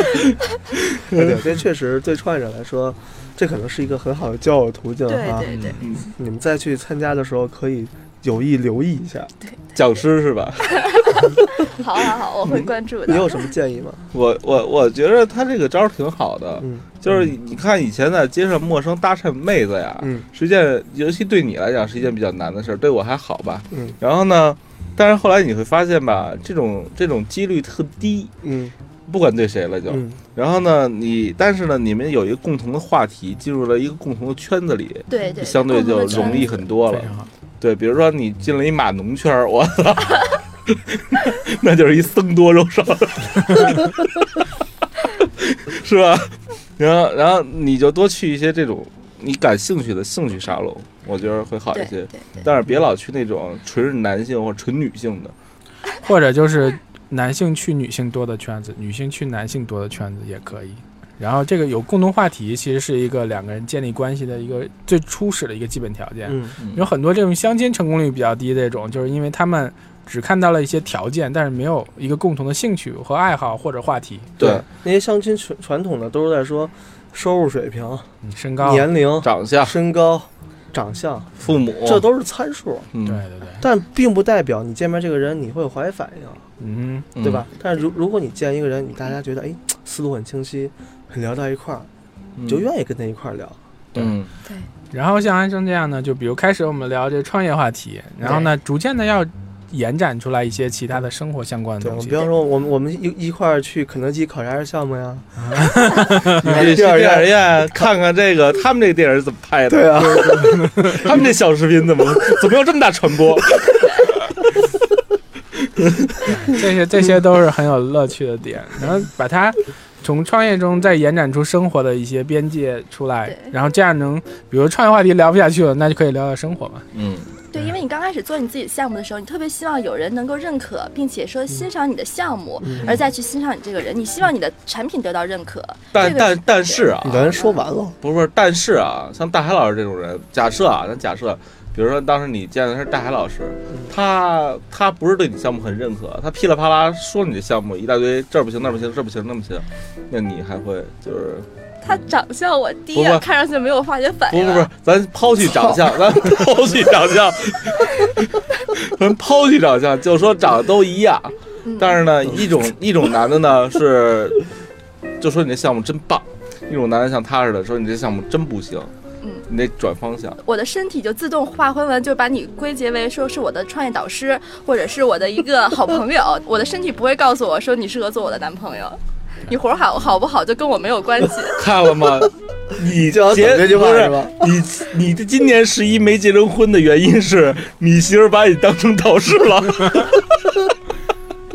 对对，嗯这确实对创业者来说，这可能是一个很好的交友途径对哈。对对你们再去参加的时候，可以有意留意一下。讲师是吧？对，好好好，我会关注的。嗯你有什么建议 吗？我我我觉得他这个招儿挺好的，嗯就是你看以前在街上陌生搭讪妹子呀，嗯是一件尤其对你来讲是一件比较难的事儿，对我还好吧。嗯然后呢，但是后来你会发现吧，这种这种几率特低，嗯不管对谁了就。嗯，然后呢，你但是呢，你们有一个共同的话题，进入了一个共同的圈子里，对对，相对就容易很多了非。常好。对，比如说你进了一码农圈儿，我 操，那就是一僧多肉少，是吧？ 然后，然后你就多去一些这种你感兴趣的兴趣沙龙，我觉得会好对一对些。对。但是别老去那种纯男性或纯女性的，或者就是男性去女性多的圈子，女性去男性多的圈子也可以。然后这个有共同话题，其实是一个两个人建立关系的一个最初始的一个基本条件。嗯有很多这种相亲成功率比较低的这种，就是因为他们只看到了一些条件，但是没有一个共同的兴趣和爱好或者话题。对，那些相亲传传统的都是在说收入水平、嗯身高，对年龄、长相、身高、长相，父母，这都是参数，嗯对对，但并不代表你见面这个人你会有化学反应，嗯，嗯对吧？但如如果你见一个人，你大家觉得哎思路很清晰，很聊到一块儿，嗯你就愿意跟他一块儿聊。嗯然后像安生这样呢，就比如开始我们聊这创业话题，然后呢，逐渐的要延展出来一些其他的生活相关的对，东我们西比。方说，我们我们一一块儿去肯德基考察一下项目 呀，你得去第二电天影院看看这个他们这个电影是怎么拍的， 对啊，他们这小视频怎么怎么有这么大传播？这些这些都是很有乐趣的点，然后把它从创业中再延展出生活的一些边界出来对， 然后这样能，比如创业话题聊不下去了，那就可以聊聊生活嘛。嗯，对，因为你刚开始做你自己的项目的时候，你特别希望有人能够认可，并且说欣赏你的项目，嗯而再去欣赏你这个人。你希望你的产品得到认可，但这个但但是啊，你刚才说完了，不是不是，但是啊，像大海老师这种人，假设啊，咱假设，比如说当时你见的是大海老师，他他不是对你项目很认可，他噼里啪啦说你这项目一大堆，这儿不行那儿不行，这儿不行那儿不行，那你还会就是他长相我第一不眼不看上去没有化学反不应。不不，咱抛弃长相， 咱抛弃长相， 咱抛弃长相，就说长得都一样，嗯但是呢，一种一种男的呢是就说你这项目真棒，一种男的像他似的说你这项目真不行，嗯你得转方向。我的身体就自动划分为，就把你归结为说是我的创业导师，或者是我的一个好朋友。 我的身体不会告诉我说你适合做我的男 朋友，你活儿好好不好就跟我没有关系。看了 吗？你就要结等这句话不是吧你你的今年十一没结成婚的原因是你媳妇儿把你当成导师了。